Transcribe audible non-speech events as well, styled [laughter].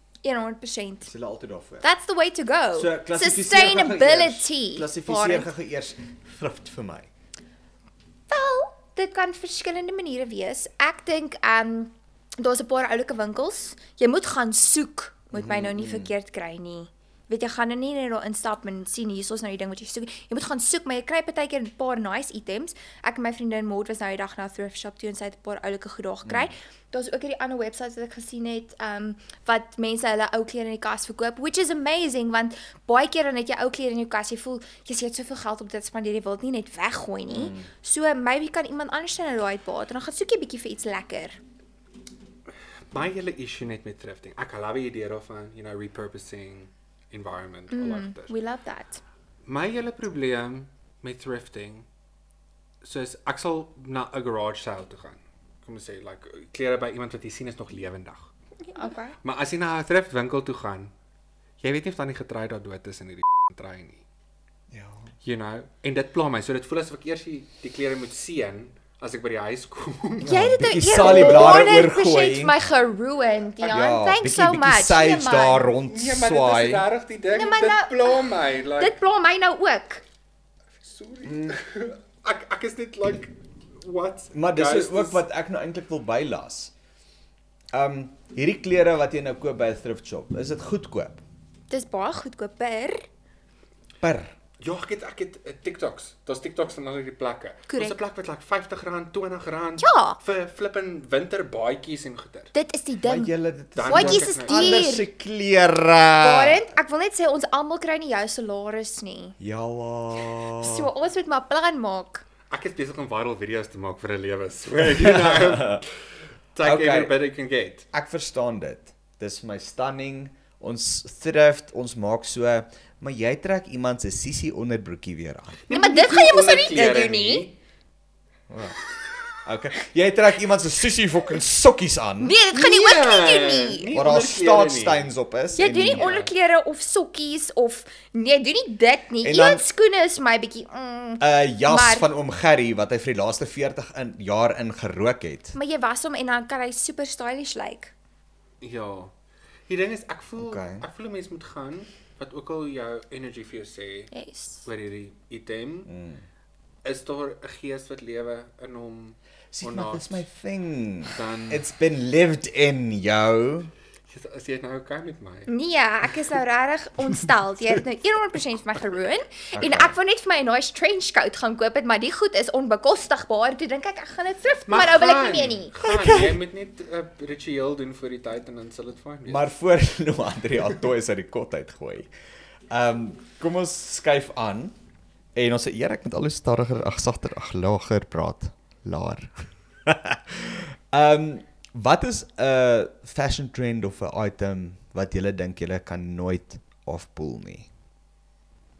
100%. Dis hulle altyd daarvoor. That's the way to go. So klassifiseer gou-gou eers. Sustainability. Klassifiseer Barend. gou-gou eers thrift vir my. Wel, dit kan verskillende maniere wees. Ek dink ehm um, daar's 'n paar oulike winkels. Jy moet gaan soek, moet my nou nie verkeerd kry nie. Jy weet jy gaan nou nie net daar instap en sien hier is nou die ding wat jy soek. Jy moet gaan soek, maar jy kry partykeer 'n paar nice items. Ek en my vriendin Maud was nou die dag na 'n thrift shop toe en sy het 'n paar oulike goed daar gekry. Daar's ook hierdie ander websites wat ek gesien het, ehm um, wat mense hulle ou klere in die kas verkoop, which is amazing want baie keer dan het jy ou klere in jou kas, jy voel jy sê jy het soveel geld op dit spandeer, jy wil dit nie net weggooi nie. Mm. So maybe kan iemand anders dan daai baat en dan gaan soek jy bietjie vir iets lekker. My hele issue net met thrifting. Ek hou die idee daarvan, you know, repurposing environment all of that. We love that. My hele probleem met thrifting soos ek sal na 'n garage sale toe gaan. Kom ons sê like klere by iemand wat jy sien is nog lewendig. Okay. Maar as jy na 'n thrift winkel toe gaan, jy weet nie of dan die getrei daar dood is in hierdie trei nie. Ja. You know, en dit pla my, so dit voel asof ek eers die, die klere moet seën as ek by die huis [laughs] kom. Jy het dit bietjie eer salieblare 100% oorgooi. My geruined, Jan. Ja, Thanks so much. Nee, Sage man. daar rond Nee, maar dit is swaai. regtig die ding. Nee, Nee, maar dit nou- nou, pla my, like Dit pla my nou ook. sorry. [laughs] ek ek is net like what? Maar dis Guys, is ook wat ek nou eintlik wil bylas. Um hierdie klere wat jy nou koop by 'n thrift shop, is dit goedkoop? Dis baie goedkoper. Per. Ja, ek het ek het eh, TikToks. Daar's TikToks van al die plekke. Correct. Ons 'n plek wat like R50, R20 Ja. vir flippin winterbaadjies en goeder. Dit is die Maar ding. julle dit Dan- Baadjies is Maak ek nou- Alles duur. se klere. Barend, ek wil net sê ons almal kry nie jou salaris nie. Ja. So ons moet maar plan maak. Ek is besig om viral video's te maak vir 'n lewe. So, [laughs] you know. Take Okay. okay. every bit you can get. Ek verstaan dit. Dis vir my stunning. Ons thrift, ons maak so, maar jy trek iemand se sissie onderbroekie weer aan. Nee, maar dit gaan jy mos nou nie Onderklere doen nie. Okay. Jy trek iemand se sissie fucking sokkies aan Nee, nee. dit gaan jy ook nie doen nie. Nee. waar daar onderklere nie. staatsteins op is. Jy en- doen nie onderklere of sokkies of nee, doen nie dit nie. En dan- Een skoene is my bietjie. Mm, 'n jas Maar- van oom Gerry wat hy vir die laaste 40 in, jaar in gerook het. maar jy was hom en dan kan hy super stylish lyk. Ja. Die ding is ek voel Okay. okay. ek voel 'n mens moet gaan wat ook al jou energy vir jou sê Like. Yes. oor hierdie item. Mm. Is daar 'n gees wat lewe in hom? Sien, or maar not? dis my thing. Dan- It's been lived in, yo. Is is jy nou okay met my? Nee, ek is nou regtig ontstel. Jy het nou 100% vir my geroon en ek wou net vir my 'n nice trench coat gaan koop het, maar die goed is onbekostigbaar. Toe dink ek ek gaan dit thrift, maar, nou wil ek nie meer nie. Gaan, okay. jy moet net 'n uh, ritueel doen vir die tyd en dan sal dit fyn wees. Maar voor [laughs] Lou Andrea toys uit die kot uitgooi. Ehm um, kom ons skuif aan en ons se eer ek met al hoe stadiger ag sagter ag lager praat. Laer. [laughs] Ehm wat is 'n fashion trend of 'n item wat julle dink julle kan nooit afpool nie?